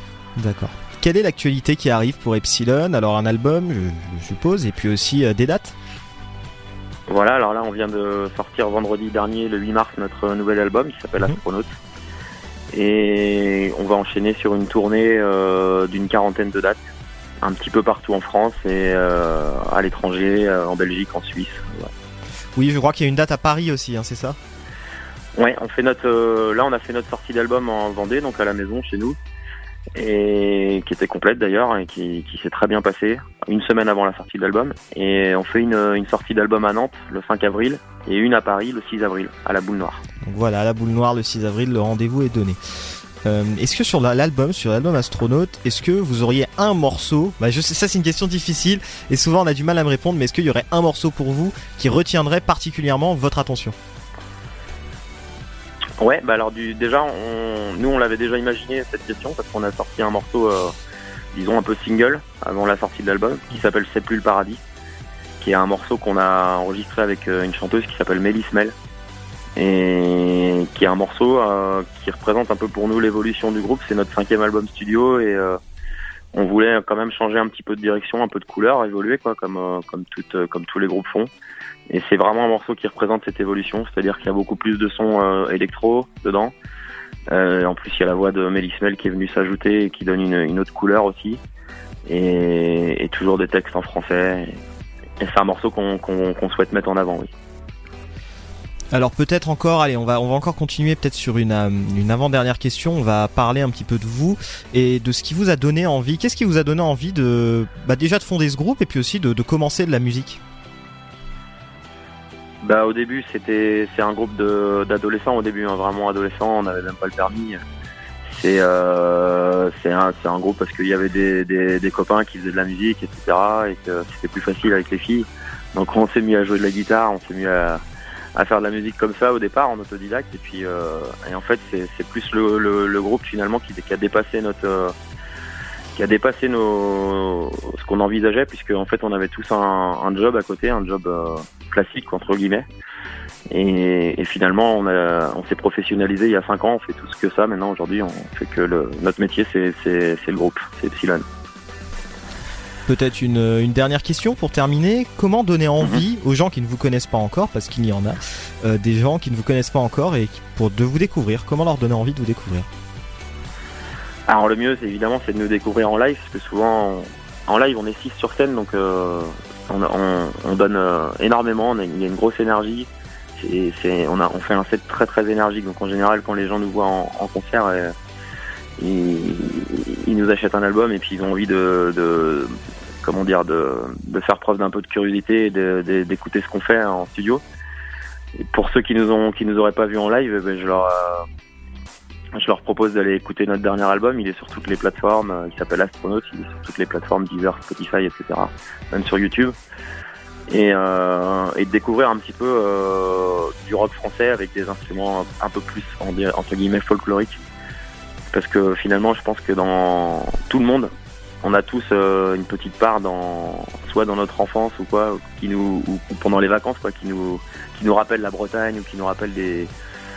D'accord. Quelle est l'actualité qui arrive pour Epsilon? Alors un album, je, je suppose, et puis aussi euh, des dates? Voilà, alors là, on vient de sortir vendredi dernier, le 8 mars, notre nouvel album qui s'appelle Astronaute. Et on va enchaîner sur une tournée euh, d'une quarantaine de dates, un petit peu partout en France et euh, à l'étranger, en Belgique, en Suisse. Ouais. Oui, je crois qu'il y a une date à Paris aussi, hein, c'est ça? Ouais, on fait notre, euh, là, on a fait notre sortie d'album en Vendée, donc à la maison chez nous, et qui était complète d'ailleurs et qui, s'est très bien passée, une semaine avant la sortie de l'album. Et on fait une, sortie d'album à Nantes le 5 avril et une à Paris le 6 avril, à la Boule Noire. Donc voilà, à la boule noire le 6 avril, le rendez-vous est donné. Euh, est-ce que sur la- l'album, sur l'album Astronaute, est-ce que vous auriez un morceau bah je sais, Ça, c'est une question difficile et souvent on a du mal à me répondre, mais est-ce qu'il y aurait un morceau pour vous qui retiendrait particulièrement votre attention? Ouais, bah alors du, déjà, on, nous on l'avait déjà imaginé cette question parce qu'on a sorti un morceau, euh, disons un peu single avant la sortie de l'album, qui s'appelle C'est plus le paradis, qui est un morceau qu'on a enregistré avec euh, une chanteuse qui s'appelle Mélisse Mel, et qui est un morceau euh, qui représente un peu pour nous l'évolution du groupe. C'est notre cinquième album studio et euh, on voulait quand même changer un petit peu de direction, un peu de couleur, évoluer quoi, comme euh, comme toutes, comme tous les groupes font. Et c'est vraiment un morceau qui représente cette évolution, c'est-à-dire qu'il y a beaucoup plus de sons euh, électro dedans. Euh, en plus, il y a la voix de Mélisse Mel qui est venue s'ajouter et qui donne une, une autre couleur aussi. Et, et toujours des textes en français. Et c'est un morceau qu'on qu'on- qu'on souhaite mettre en avant, oui. Alors peut-être encore, allez, on va, on va encore continuer peut-être sur une, euh, une avant-dernière question. On va parler un petit peu de vous et de ce qui vous a donné envie. Qu'est-ce qui vous a donné envie de, bah déjà de fonder ce groupe et puis aussi de, de commencer de la musique? Bah au début c'était c'est un groupe de d'adolescents au début hein, vraiment adolescents on n'avait même pas le permis. C'est euh, c'est un un groupe parce qu'il y avait des, des des copains qui faisaient de la musique etc et que c'était plus facile avec les filles. Donc on s'est mis à jouer de la guitare on s'est mis à à faire de la musique comme ça au départ en autodidacte et puis euh, et en fait c'est plus le, le le groupe finalement qui qui a dépassé notre qui a dépassé nos ce qu'on envisageait puisque en fait on avait tous un, un job à côté un job euh, classique entre guillemets et, et finalement on a on s'est professionnalisé il y a cinq ans on fait tout ce que ça maintenant aujourd'hui on fait que le, notre métier c'est c'est c'est le groupe c'est Epsilon Peut-être une, une dernière question pour terminer. Comment donner envie aux gens qui ne vous connaissent pas encore, parce qu'il y en a, euh, des gens qui ne vous connaissent pas encore et qui- pour de vous découvrir. Comment leur donner envie de vous découvrir? Alors le mieux, c'est évidemment, c'est de nous découvrir en live, parce que souvent, en live, on est six sur scène, donc euh, on, on- on donne euh, énormément. Il y a une grosse énergie. On, a, on fait un set très très énergique. Donc en général, quand les gens nous voient en, en concert, euh, ils, ils nous achètent un album et puis ils ont envie de, de comment dire, de, de faire preuve d'un peu de curiosité et d'écouter ce qu'on fait en studio. Pour ceux qui nous ont qui nous auraient pas vu en live, eh ben, je leur euh, je leur propose d'aller écouter notre dernier album. Il est sur toutes les plateformes. Il s'appelle Astronaut. Il est sur toutes les plateformes Deezer, Spotify, etc. Même sur YouTube. Et, euh, et de découvrir un petit peu euh, du rock français avec des instruments un, peu plus entre guillemets folkloriques. Parce que finalement, je pense que dans tout le monde, on a tous euh, une petite part dans soit dans notre enfance ou quoi, qui nous ou, ou pendant les vacances quoi, qui nous qui nous rappelle la Bretagne ou qui nous rappelle des